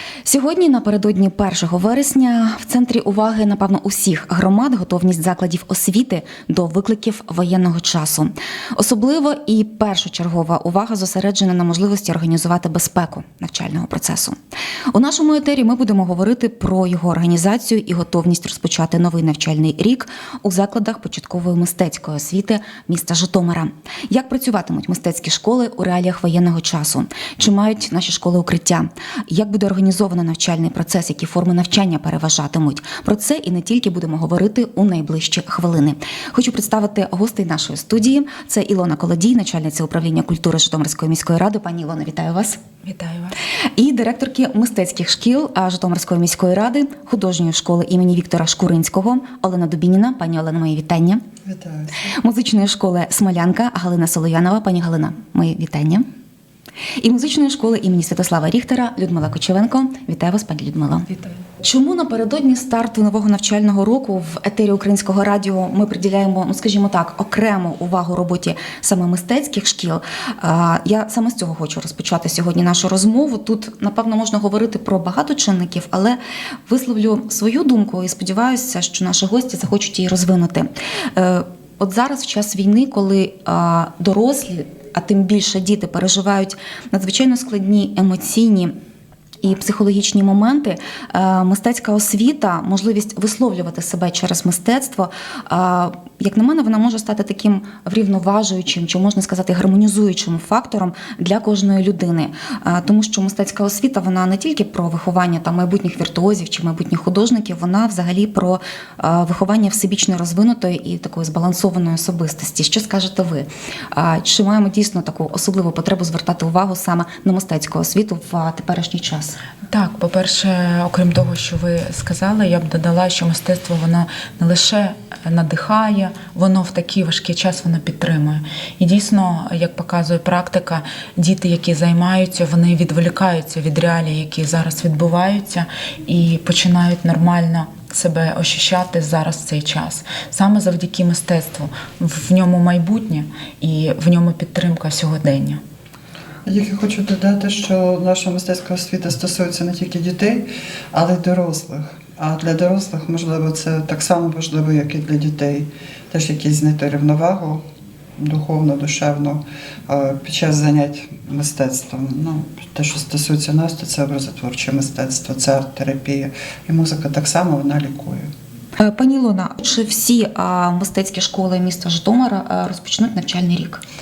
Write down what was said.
Сьогодні, напередодні 1 вересня, в центрі уваги, напевно, усіх громад готовність закладів освіти до викликів воєнного часу. Особливо і першочергова увага зосереджена на можливості організувати безпеку навчального процесу. У нашому етері ми будемо говорити про його організацію і готовність розпочати новий навчальний рік у закладах початкової мистецької освіти міста Житомира. Як працюватимуть мистецькі школи у реаліях воєнного часу? Чи мають наші школи укриття? Як буде організовано навчальний процес, які форми навчання переважатимуть? Про це і не тільки будемо говорити у найближчі хвилини. Хочу представити гостей нашої студії. Це Ілона Колодій, начальниця управління культури Житомирської міської ради. Пані Ілона, вітаю вас. Вітаю вас. І директорки мистецьких шкіл Житомирської міської ради, художньої школи імені Віктора Шкуринського Олена Дубініна. Пані Олена, мої вітання. Вітаю. Музичної школи Смолянка Галина Солоянова. Пані Галина, мої вітання. І музичної школи імені Святослава Ріхтера Людмила Кочевенко. Вітаю вас, пані Людмила. Вітаю. Чому напередодні старту нового навчального року в етері українського радіо ми приділяємо, ну скажімо так, окрему увагу роботі саме мистецьких шкіл? Я саме з цього хочу розпочати сьогодні нашу розмову. Тут напевно можна говорити про багато чинників, але висловлю свою думку і сподіваюся, що наші гості захочуть її розвинути. Е, От зараз, в час війни, коли дорослі, а тим більше діти переживають надзвичайно складні емоційні. І психологічні моменти, е, мистецька освіта, можливість висловлювати себе через мистецтво, е, як на мене, вона може стати таким врівноважуючим, чи можна сказати, гармонізуючим фактором для кожної людини. Е, Тому що мистецька освіта вона не тільки про виховання там майбутніх віртуозів чи майбутніх художників, вона взагалі про виховання всебічно розвинутої і такої збалансованої особистості. Що скажете ви? Чи маємо дійсно таку особливу потребу звертати увагу саме на мистецьку освіту в теперішній час? Так, по-перше, окрім того, що ви сказали, я б додала, що мистецтво воно не лише надихає, воно в такий важкий час воно підтримує. І дійсно, як показує практика, діти, які займаються, вони відволікаються від реалій, які зараз відбуваються, і починають нормально. Себе ощущати зараз цей час саме завдяки мистецтву в ньому майбутнє і в ньому підтримка сьогодення. Я хочу додати, що наша мистецька освіта стосується не тільки дітей, але й дорослих. А для дорослих, можливо, це так само важливо, як і для дітей. Теж якісь знайти рівновагу духовно, душевно е, під час занять мистецтвом. Ну, те, що стосується нас, то це образотворче мистецтво, це арт-терапія. І музика так само вона лікує. Е, Пані Ілона, чи всі мистецькі школи міста Житомира розпочнуть навчальний рік?